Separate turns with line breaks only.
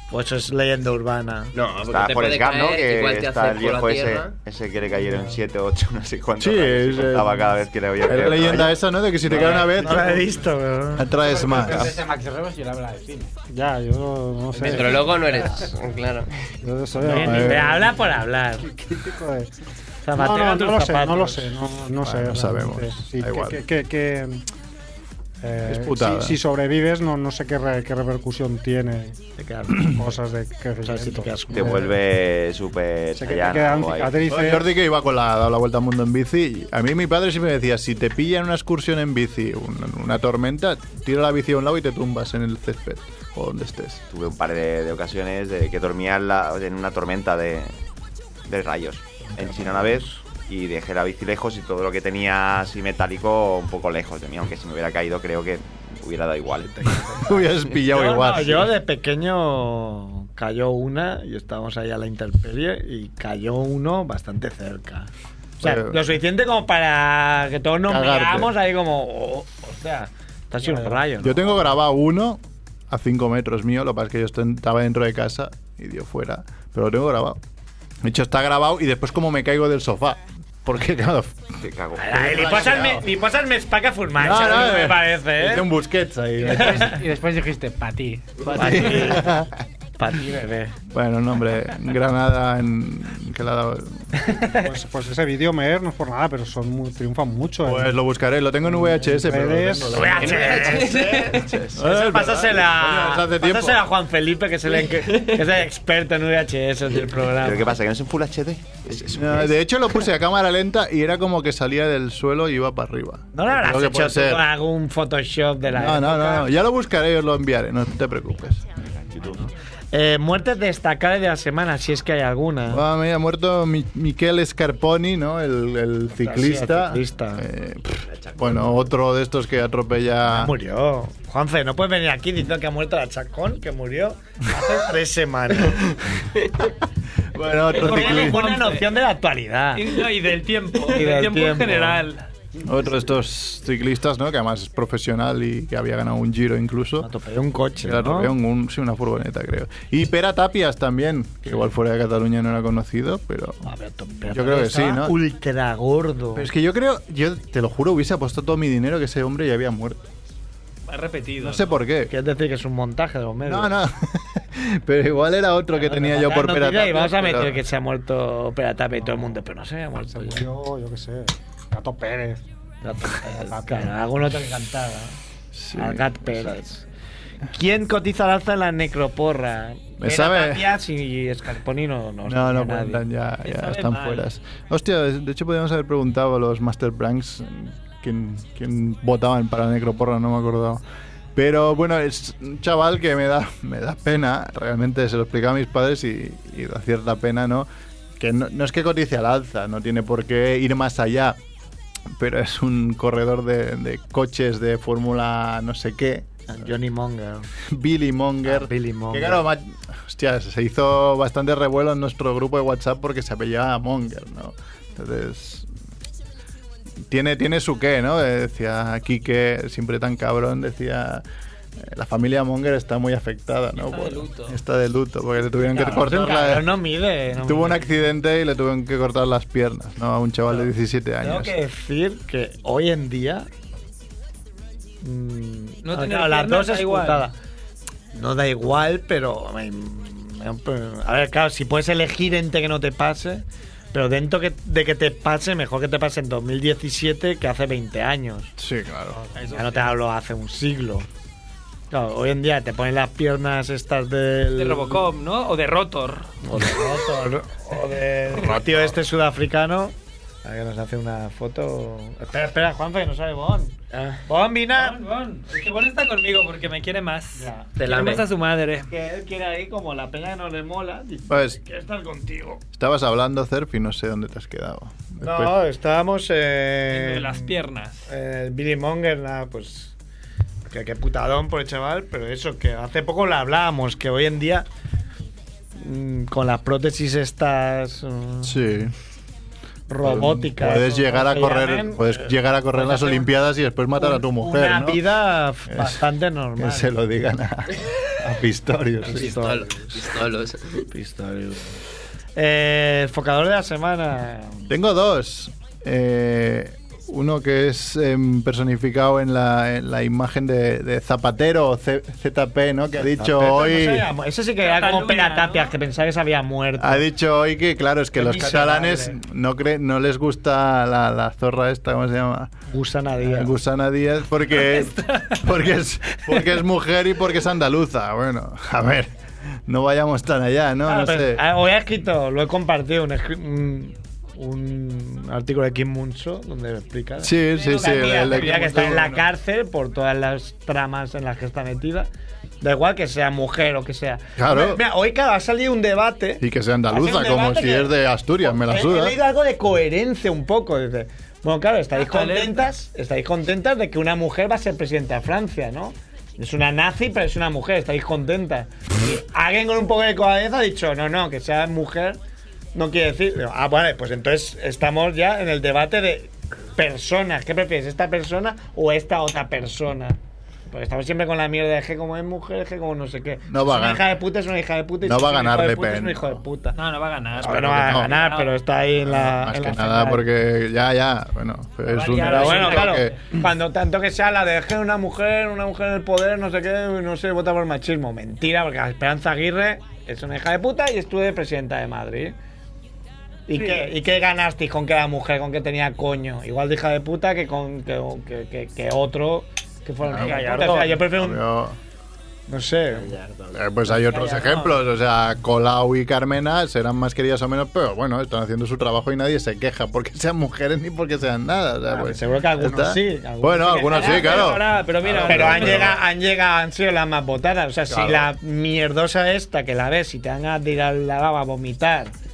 Pues eso es leyenda urbana.
No, Ah, porque
Está
te
Forrest
puede
Gump, ¿no?
caer, igual
Que
te
está
hace
el
por la
viejo ese,
tierra.
ese que le cayeron 7, 8, no sé cuántos.
Sí,
rayos,
es,
y contaba
eh,
cada vez que le había
Es la
caído.
leyenda esa, ¿no? De que si te
No,
cae una vez. pues,
No la he visto, pero.
Atraes más.
Entonces, Max Rebos yo le hablaba de cine.
Ya, yo no, no sé.
Pero luego no eres. Claro.
Yo soy
Bien,
eh,
te habla por hablar.
crítico de- No, no,
Zapatero a tus
no lo sé,
zapatos.
no lo sé, no, no sé.
no sabemos,
realmente. Sí,
da
que-
igual.
que- que- que, eh,
Es putada.
Si, si sobrevives, no, no sé qué, re- qué repercusión tiene. Cosas de crecimiento. Pues,
Te vuelve súper.
Sé que te
Saiyano
quedan
o ahí.
cicatrices.
Jordi que iba con la, daba la vuelta al mundo en bici. y A mí mi padre siempre me decía, si te pilla en una excursión en bici un- una tormenta, tira la bici a un lado y te tumbas en el césped o donde estés.
Tuve un par de, de ocasiones de que dormía en, la- en una tormenta de, de rayos en China una vez y dejé la bici lejos y todo lo que tenía así metálico un poco lejos de mí, aunque si me hubiera caído creo que hubiera dado igual.
Hubieras pillado
Yo no,
igual.
yo de pequeño cayó una y estábamos ahí a la intemperie y cayó uno bastante cerca. O sea,
Pero-
lo suficiente como para que todos nos
Cagarte.
miramos ahí como, oh, o sea, está sido un rayo. ¿no?
Yo tengo grabado uno a 5 metros mío, lo que pasa es que yo est- estaba dentro de casa y dio fuera, pero lo tengo grabado. De hecho, está grabado y después como me caigo del sofá. Porque, claro,
Te cago.
Ay, Ni pasas me, ni pasas me espaca
No,
furmancha,
no,
no, me
eh,
parece, ¿eh?
hice un busquets ahí.
Y después dijiste, pa' ti.
Pa' ti.
Bueno, un nombre. Granada en. que le ha dado.
Pues, pues ese vídeo, Mer, no es por nada, pero son muy, triunfan mucho.
Pues lo buscaré, lo tengo en VHS, pero. lo
Redes.
tengo, lo tengo.
VHS.
Eh,
Pásasela,
Coño, hace tiempo.
pásasela a Juan Felipe, que es el, que es el experto en VHS del programa.
¿Pero qué pasa? ¿Que no es en Full HD? Es- es-
No, de hecho, lo puse a cámara lenta y era como que salía del suelo y iba para arriba.
¿No lo habrás
Creo que
hecho
puede
tú
ser.
con algún Photoshop de la
No, no,
época?
no, no. Ya lo buscaré y os lo enviaré, no te preocupes.
Eh, muertes destacables de la semana, si es que hay alguna.
Ah, mira, ha muerto Mi- Michele Scarponi, ¿no? El, el ciclista.
Sí, el ciclista.
Eh, pff, bueno, otro de estos que atropella.
Murió. Juanfe, no puedes venir aquí diciendo que ha muerto la Chacón, que murió hace tres semanas.
bueno, otro
Tiene
ciclista.
buena noción de la actualidad.
Y, no, y del tiempo,
ah. Y
del,
del
tiempo, en
tiempo.
general.
Otro de estos ciclistas, ¿no? Que además es profesional y que había ganado un giro incluso.
Atropelló un coche.
Le atropelló
¿no?
un- un- sí, una furgoneta, creo. Y Pera Tapias también, que igual fuera de Cataluña no era conocido, pero. yo creo que sí,
Estaba
¿no?
Ultra gordo.
Pero es que yo creo, yo te lo juro, hubiese apostado todo mi dinero que ese hombre ya había muerto.
Ha repetido.
No sé por qué.
Quieres decir que es un montaje de los medios.
No, no. Pero igual era otro que tenía yo por Pera
Y vamos a
Tapias,
meter
pero-
que se ha muerto Peratape y todo el mundo, pero no se había muerto.
Yo, yo qué sé. Gato Pérez.
Gato Pérez. Claro, algún otro que cantaba. Al Gat Pérez. ¿Quién cotiza al alza en la necroporra?
Me
Era
sabe-
Tapias y Escarponino no.
No, no
nadie.
cuentan, ya,
Me
ya
sabe
están
mal.
fueras. Hostia, de de hecho podríamos haber preguntado a los Master Pranks quién, quién votaban para Necroporra, no me acordaba. Pero bueno, es un chaval que me da, me da pena, realmente se lo explicaba a mis padres y, y da cierta pena, ¿no? Que no, no es que cotice al alza, no tiene por qué ir más allá, pero es un corredor de, de coches de fórmula no sé qué.
Johnny Monger. Ah,
Billy Monger.
Billy
Que
Monger.
claro, ma- hostia, se hizo bastante revuelo en nuestro grupo de WhatsApp porque se apellidaba Monger, ¿no? Entonces. Tiene, tiene su qué, ¿no? Eh, Decía Quique, siempre tan cabrón, decía. eh, La familia Monger está muy afectada, ¿no? Está de luto. Está de luto, porque le tuvieron que
Cabrón,
cortar la-
cabrón, no mide. no
Tuvo un
mide.
accidente y le tuvieron que cortar las piernas, ¿no? A un chaval de 17
Tengo
años.
que decir que hoy en día. mm,
No
ah,
tener
claro, las
piernas
dos es
da igual.
putada. No da igual, pero. mm, A ver, claro, si puedes elegir entre que no te pase. Pero dentro que- de que te pase, mejor que te pase en 2017 que hace 20 años.
Sí, claro.
Ya no te hablo hace un siglo. Claro, hoy en día te ponen las piernas estas del.
De Robocop, ¿no? O de Rotor.
O de Rotor. o de. Tío, este sudafricano. A ver, nos hace una foto. Espera, espera, Juanfe, que no sabe Bon.
Ah.
Bon, Mina.
Bon, Bon. Es que Bon está conmigo porque me quiere más.
Te
Te
lame.
más a su madre.
Que él quiere ahí como la peña que no le mola. Dice,
Pues-
quiero estar contigo.
Estabas hablando, Cerf, y no sé dónde te has quedado.
No,
Pues-
estábamos
De
en.
las piernas.
El Billy Monger, nada, pues. Que, que putadón por el chaval, pero eso, que hace poco lo hablábamos, que hoy en día. mm, Con las prótesis estas. mm,
Sí.
Robótica.
Pues Puedes
¿no?
llegar a
Que
correr,
llamen,
puedes
eh,
llegar a correr las
hacer
Olimpiadas y después matar a tu mujer,
Una
¿no?
vida
Es-
bastante normal.
Que se lo digan a, a Pistorius. sí.
Pistolos. Pistolos.
Eh, focador de la semana.
Tengo dos. Eh, uno que es em, personificado en la, en la imagen de, de Zapatero o C- ZP, ¿no? Que ha dicho
Pero no
hoy.
se había mu- Ese sí que era como
Cataluña,
pelatapias, que pensaba que se había muerto.
Ha dicho hoy que, claro, es que
Qué
los
miserable.
catalanes no, cre- no les gusta la, la zorra esta, ¿cómo se llama?
Gusana
Eh,
Díaz.
Gusana Díaz porque, porque, es, porque es mujer y porque es andaluza. Bueno, a ver, no vayamos tan allá, ¿no?
Ah,
No
pero-
sé.
ah, Hoy ha escrito, lo he compartido, un, escri- un, un artículo de Kim Muncho donde lo explica.
Sí, sí, sí.
La tía,
el- el-
la tía que está en la
bueno.
cárcel por todas las tramas en las que está metida. Da igual que sea mujer o que sea.
Claro.
Hombre, Mira, hoy cada ha salido un debate.
Y que sea andaluza,
Hace un
como
debate
si
que-
es de Asturias, me la
He- He
suda.
leído algo de coherencia un poco. Dice, bueno, claro, estáis
Hasta alerta.
contentas, estáis contentas de que una mujer va a ser presidenta de Francia, ¿no? Es una nazi, pero es una mujer, estáis contentas. Y alguien con un poco de coherencia ha dicho, no, no, que sea mujer no quiere decir. Digo, ah, vale, pues entonces estamos ya en el debate de personas. ¿Qué prefieres, esta persona o esta otra persona? Porque estamos siempre con la mierda de que como es mujer, que como no sé qué.
No
Es
va a
una
ganar.
hija de puta es una hija de puta. y
No
si
va a
es un
ganar
hijo de
Le
puta, es
Pen.
un hijo de puta.
No, no va a ganar.
Pero no va a
No.
ganar, pero está ahí en la.
Más
en
que
la
nada
final.
porque ya, ya, bueno, es un...
Pero bueno,
es
claro,
que-
cuando tanto que sea la de "Es que una mujer, una mujer en el poder, no sé qué, no sé, vota por machismo. Mentira, porque Esperanza Aguirre es una hija de puta y estuve presidenta de Madrid. ¿Y,
Sí.
qué, ¿Y qué ganasteis con que era mujer, con que tenía coño? Igual de hija de puta que con que, que- que- que otro que fuera una hija de puta. O sea, yo prefiero un-
Yo-
No sé.
Eh, pues hay otros
Gallardo.
ejemplos, o sea, Colau y Carmena serán más queridas o menos, pero bueno, están haciendo su trabajo y nadie se queja porque sean mujeres ni porque sean nada. o sea, pues,
Ah, seguro que algunos
está.
sí, algunos
bueno,
sí que-
algunos sí,
Pero,
claro.
pará, pero mira, pero han llegado, han llegado, han sido las más votadas. O sea,
Claro.
si la mierdosa esta que la ves y te dan ganas de ir al lavabo a vomitar,